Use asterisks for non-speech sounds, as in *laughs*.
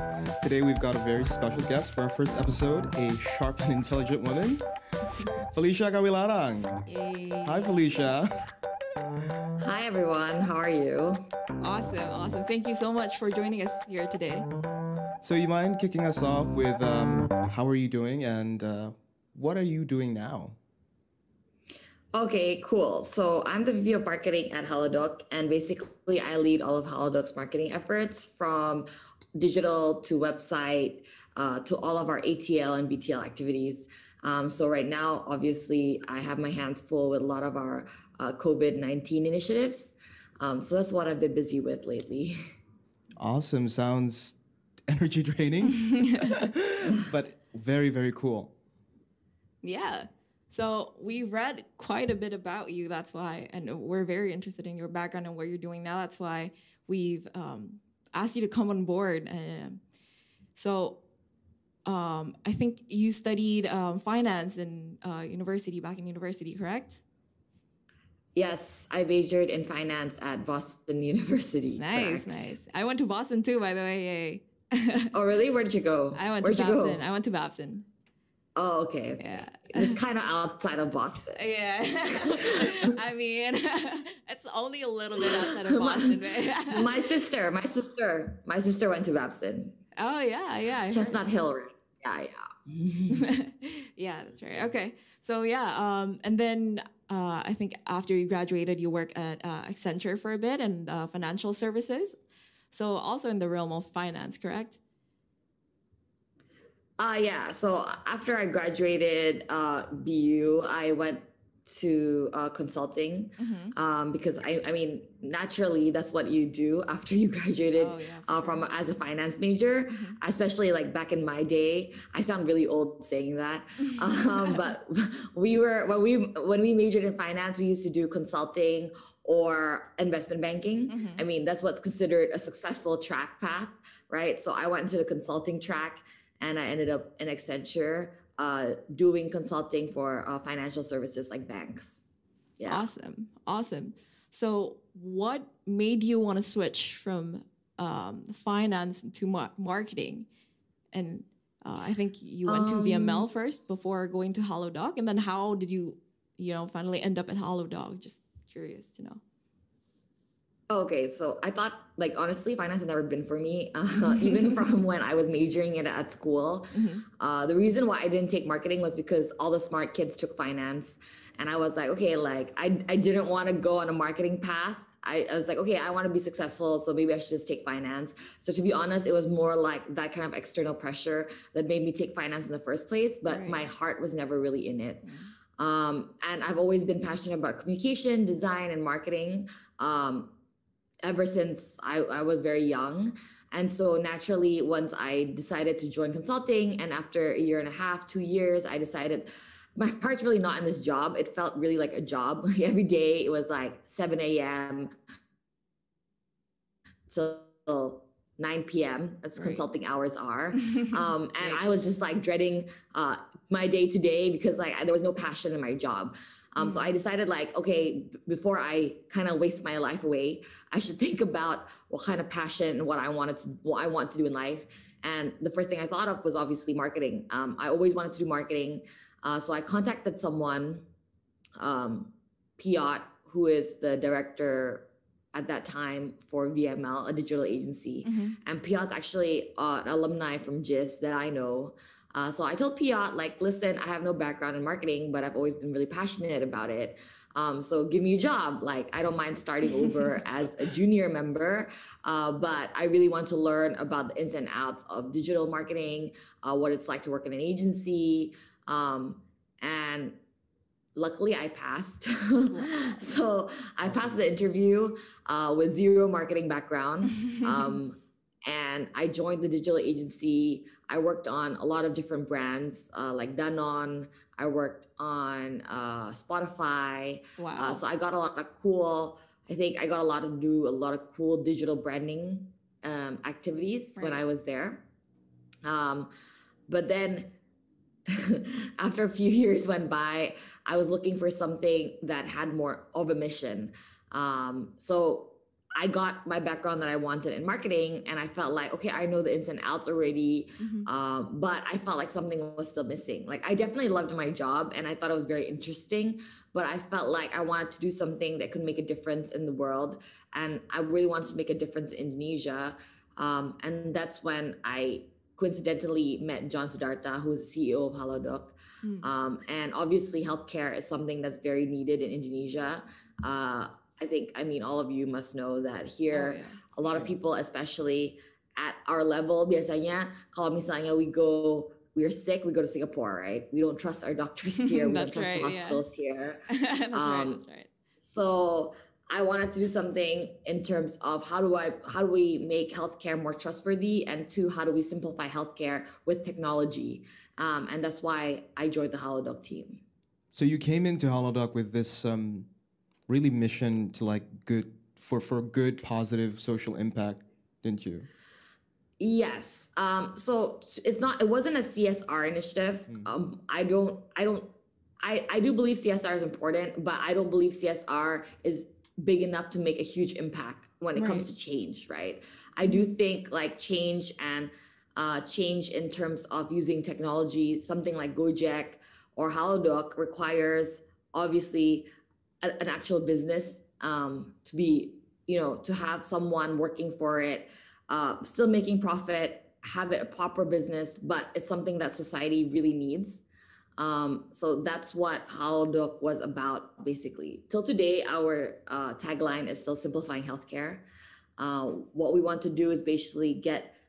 Today we've got a very special guest for our first episode, a sharp and intelligent woman, *laughs* Felicia Kawilarang. Yay. Hi, Felicia. Hi everyone, how are you? Awesome, awesome. Thank you so much for joining us here today. So, you mind kicking us off with um, how are you doing and uh, what are you doing now? Okay, cool. So I'm the VP of marketing at Halodoc, and basically I lead all of Halodoc's marketing efforts from digital to website uh, to all of our ATL and BTL activities. Um, so right now, obviously, I have my hands full with a lot of our uh, COVID 19 initiatives. Um, so that's what I've been busy with lately. *laughs* Awesome. Sounds *laughs* energy draining, *laughs* but very, very cool. Yeah. So we've read quite a bit about you. That's why, and we're very interested in your background and what you're doing now. That's why we've um, asked you to come on board. Um, so um, I think you studied um, finance in uh, university, back in university, correct? Yes, I majored in finance at Boston University. Nice, correct. nice. I went to Boston too, by the way. Yay. *laughs* Oh, really? Where did you go? I went Where'd to? Babson. I went to Babson. Oh, okay. okay. Yeah. It's kind of outside of Boston. *laughs* Yeah. *laughs* I mean, it's only a little bit outside of Boston, right? my sister, my sister, my sister went to Babson. oh, yeah, yeah. Chestnut Hill. right? Yeah, yeah. yeah, that's right. Okay. So, yeah. Um, and then uh, I think after you graduated, you worked at uh, Accenture for a bit and uh, financial services. So, also in the realm of finance, correct? Uh, yeah. So after I graduated uh, BU, I went to uh, consulting Mm-hmm. um, because I, I mean, naturally, that's what you do *laughs* after you graduated Oh, yeah, uh, from as a finance major. Mhm. Especially like back in my day, I sound really old saying that, *laughs* um, but *laughs* we were when we when we majored in finance, we used to do consulting or investment banking. Mhm. I mean, that's what's considered a successful track path, right? So I went into the consulting track and I ended up in Accenture uh, doing consulting for uh, financial services like banks. Yeah. Awesome. Awesome. So, what made you want to switch from um, finance to mar- marketing? And uh, I think you went to Um, VML first before going to Halodoc. And then how did you, you know, finally end up at Halodoc? Just curious to know. Okay, so I thought, like, honestly, finance has never been for me, uh, *laughs* even from when I was majoring in it at school. Mhm. Uh, the reason why I didn't take marketing was because all the smart kids took finance. And I was like, okay, like, I, I didn't want to go on a marketing path. I, I was like, okay, I want to be successful, so maybe I should just take finance. So to be honest, it was more like that kind of external pressure that made me take finance in the first place, but Right. my heart was never really in it. Um, and I've always been passionate about communication, design, and marketing. Um, ever since I, I was very young. And so naturally, once I decided to join consulting, and after a year and a half, two years, I decided *laughs* my heart's really not in this job. It felt really like a job. *laughs* Every day it was like 7 a.m. till 9 p.m. as Right. consulting hours are. *laughs* Um, and I was just like dreading uh, my day to day because like there was no passion in my job. Um, So Mm. I decided like, okay, b- before I kind of waste my life away, I should *laughs* think about what kind of passion and what I wanted to, what I want to do in life. And the first thing I thought of was obviously marketing. Um, I always wanted to do marketing. Uh, so I contacted someone, um, Piot, who is the director at that time for VML, a digital agency. Mhm. And Piot's actually uh, an alumni from GIS that I know. Uh, so I told Piot, like, listen, I have no background in marketing, but I've always been really passionate about it. Um, so give me a job. Like, I don't mind starting over *laughs* as a junior member, uh, but I really want to learn about the ins and outs of digital marketing, uh, what it's like to work in an agency. Um, and luckily, I passed. *laughs* so I passed the interview uh, with zero marketing background. *laughs* Um, and I joined the digital agency. I worked on a lot of different brands uh, like Danone. I worked on uh, Spotify. wow. Uh, so I got a lot of cool. I think I got a lot of do a lot of cool digital branding um, activities when I was there. Um, but then *laughs* after a few *laughs* years went by, I was looking for something that had more of a mission. Um, so I got my background that I wanted in marketing, and I felt like, okay, I know the ins and outs already, mm-hmm. um, but I felt like something was still missing. Like I definitely loved my job, and I thought it was very interesting, but I felt like I wanted to do something that could make a difference in the world, and I really wanted to make a difference in Indonesia. Um, and that's when I coincidentally met John Sudharta, who's the CEO of Halodoc. Mm. Um, and obviously, healthcare is something that's very needed in Indonesia. Uh, I think, I mean, all of you must know that here, oh, yeah. a lot of people, especially at our level, biasanya, kalau misalnya we go, we're sick, we go to Singapore, right? We don't trust our doctors *laughs* here. we don't trust right, the hospitals yeah. here. *laughs* that's um, right, that's right. So I wanted to do something in terms of how do I how do we make healthcare more trustworthy, and two, how do we simplify healthcare with technology, um, and that's why I joined the Halodoc team. So you came into Halodoc with this um, really mission to like good for for good positive social impact, didn't you? Yes. Um, so it's not. It wasn't a CSR initiative. Mm. Um, I don't. I don't. I, I do believe CSR is important, but I don't believe CSR is big enough to make a huge impact when it right. comes to change, right? I do think like change and uh, change in terms of using technology, something like Gojek or Halodoc requires obviously a, an actual business um, to be, you know, to have someone working for it, uh, still making profit, have it a proper business, but it's something that society really needs. Um, so that's what Halodoc was about, basically. Till today, our uh, tagline is still simplifying healthcare. Uh, what we want to do is basically get,